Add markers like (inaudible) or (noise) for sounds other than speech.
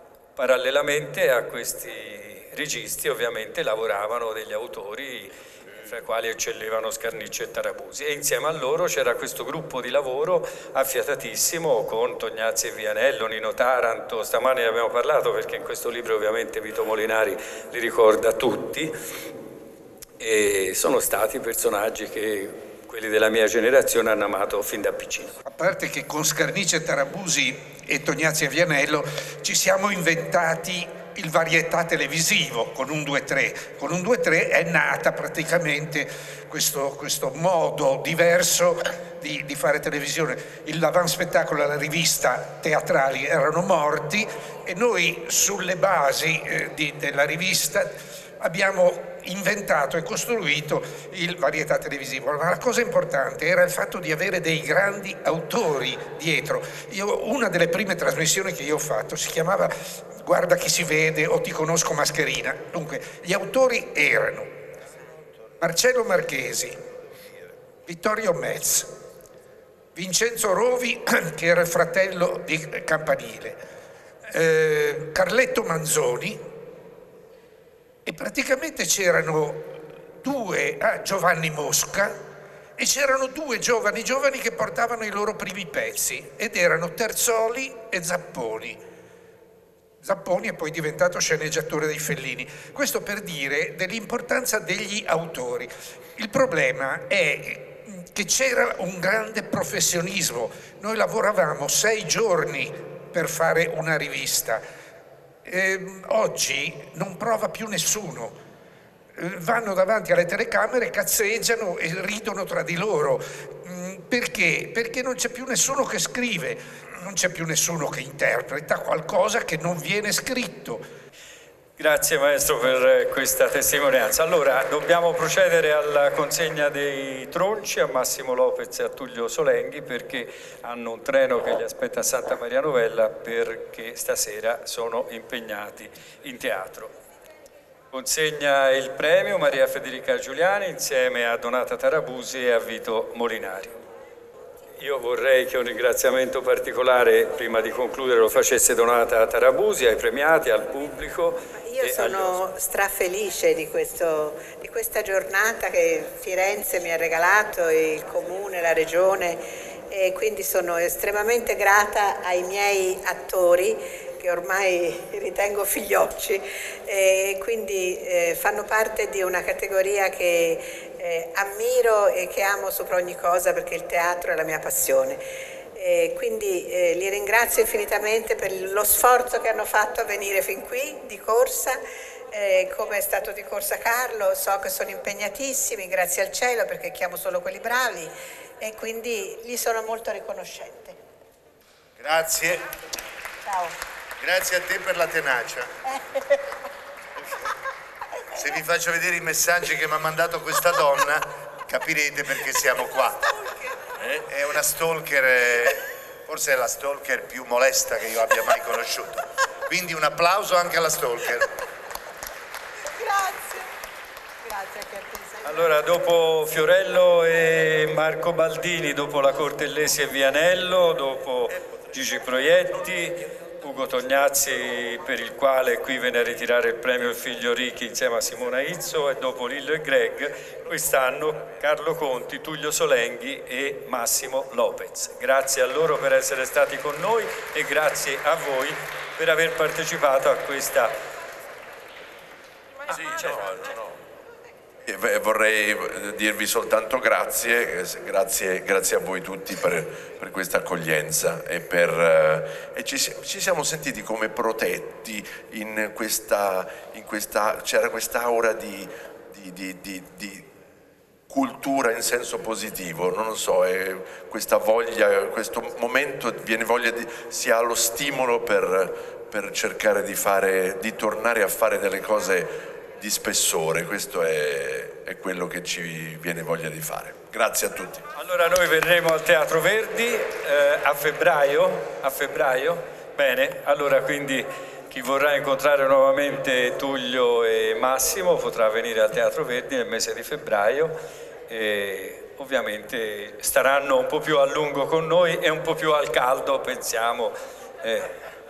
Parallelamente a questi registi ovviamente lavoravano degli autori fra i quali eccellevano Scarniccio e Tarabusi. E insieme a loro c'era questo gruppo di lavoro affiatatissimo con Tognazzi e Vianello, Nino Taranto, stamani ne abbiamo parlato perché in questo libro ovviamente Vito Molinari li ricorda tutti. E sono stati personaggi che quelli della mia generazione hanno amato fin da piccino. A parte che con Scarnice, Tarabusi e Tognazzi e Vianello ci siamo inventati il varietà televisivo con un 2-3. Con un 2-3 è nata praticamente questo, questo modo diverso di, di, fare televisione. L'avanspettacolo e la rivista teatrali erano morti e noi sulle basi eh, di, della rivista abbiamo inventato e costruito il varietà televisivo. Ma la cosa importante era il fatto di avere dei grandi autori dietro. Io, una delle prime trasmissioni che io ho fatto si chiamava Guarda chi si vede o ti conosco mascherina. Dunque, gli autori erano Marcello Marchesi, Vittorio Metz, Vincenzo Rovi, (clears throat) che era il fratello di Campanile, eh, Carletto Manzoni, e praticamente c'erano due, ah, Giovanni Mosca, e c'erano due giovani giovani che portavano i loro primi pezzi ed erano Terzoli e Zapponi. Zapponi è poi diventato sceneggiatore dei Fellini. Questo per dire dell'importanza degli autori. Il problema è che c'era un grande professionismo. Noi lavoravamo sei giorni per fare una rivista eh, oggi non prova più nessuno. Eh, vanno davanti alle telecamere, cazzeggiano e ridono tra di loro. Mm, perché? Perché non c'è più nessuno che scrive, non c'è più nessuno che interpreta qualcosa che non viene scritto. Grazie maestro per questa testimonianza. Allora dobbiamo procedere alla consegna dei tronci a Massimo Lopez e a Tullio Solenghi perché hanno un treno che li aspetta a Santa Maria Novella perché stasera sono impegnati in teatro. Consegna il premio Maria Federica Giuliani insieme a Donata Tarabusi e a Vito Molinari. Io vorrei che un ringraziamento particolare, prima di concludere, lo facesse Donata Tarabusi, ai premiati, al pubblico. Io sono strafelice di, questo, di questa giornata che Firenze mi ha regalato, il Comune, la Regione, e quindi sono estremamente grata ai miei attori che ormai (laughs) ritengo figliocci e quindi eh, fanno parte di una categoria che eh, ammiro e che amo sopra ogni cosa perché il teatro è la mia passione. E quindi eh, li ringrazio infinitamente per lo sforzo che hanno fatto a venire fin qui di corsa, eh, come è stato di corsa Carlo, so che sono impegnatissimi, grazie al cielo perché chiamo solo quelli bravi e quindi gli sono molto riconoscente. Grazie. Ciao. Grazie a te per la tenacia. (laughs) Se vi faccio vedere i messaggi che mi ha mandato questa donna, capirete perché siamo qua. È una stalker, eh, forse è la stalker più molesta che io abbia mai conosciuto. Quindi un applauso anche alla stalker. Grazie. Grazie a te. Allora, dopo Fiorello e Marco Baldini, dopo la Cortellesi e Vianello, dopo Gigi Proietti, Ugo Tognazzi per il quale qui venne a ritirare il premio Il Figlio Ricchi insieme a Simona Izzo e dopo Lillo e Greg quest'anno Carlo Conti, Tullio Solenghi e Massimo Lopez. Grazie a loro per essere stati con noi e grazie a voi per aver partecipato a questa... Sì, no, no. Vorrei dirvi soltanto grazie, grazie, grazie a voi tutti per, per questa accoglienza e, per, eh, e ci, ci, siamo sentiti come protetti in questa, in questa c'era quest'aura di, di, di, di cultura in senso positivo, non lo so, questa voglia, questo momento viene voglia di, si ha lo stimolo per, per cercare di, fare, di tornare a fare delle cose di spessore, questo è, è, quello che ci viene voglia di fare. Grazie a tutti. Allora noi verremo al Teatro Verdi eh, a febbraio, a febbraio, bene, allora quindi chi vorrà incontrare nuovamente Tullio e Massimo potrà venire al Teatro Verdi nel mese di febbraio e ovviamente staranno un po' più a lungo con noi e un po' più al caldo, pensiamo. Eh.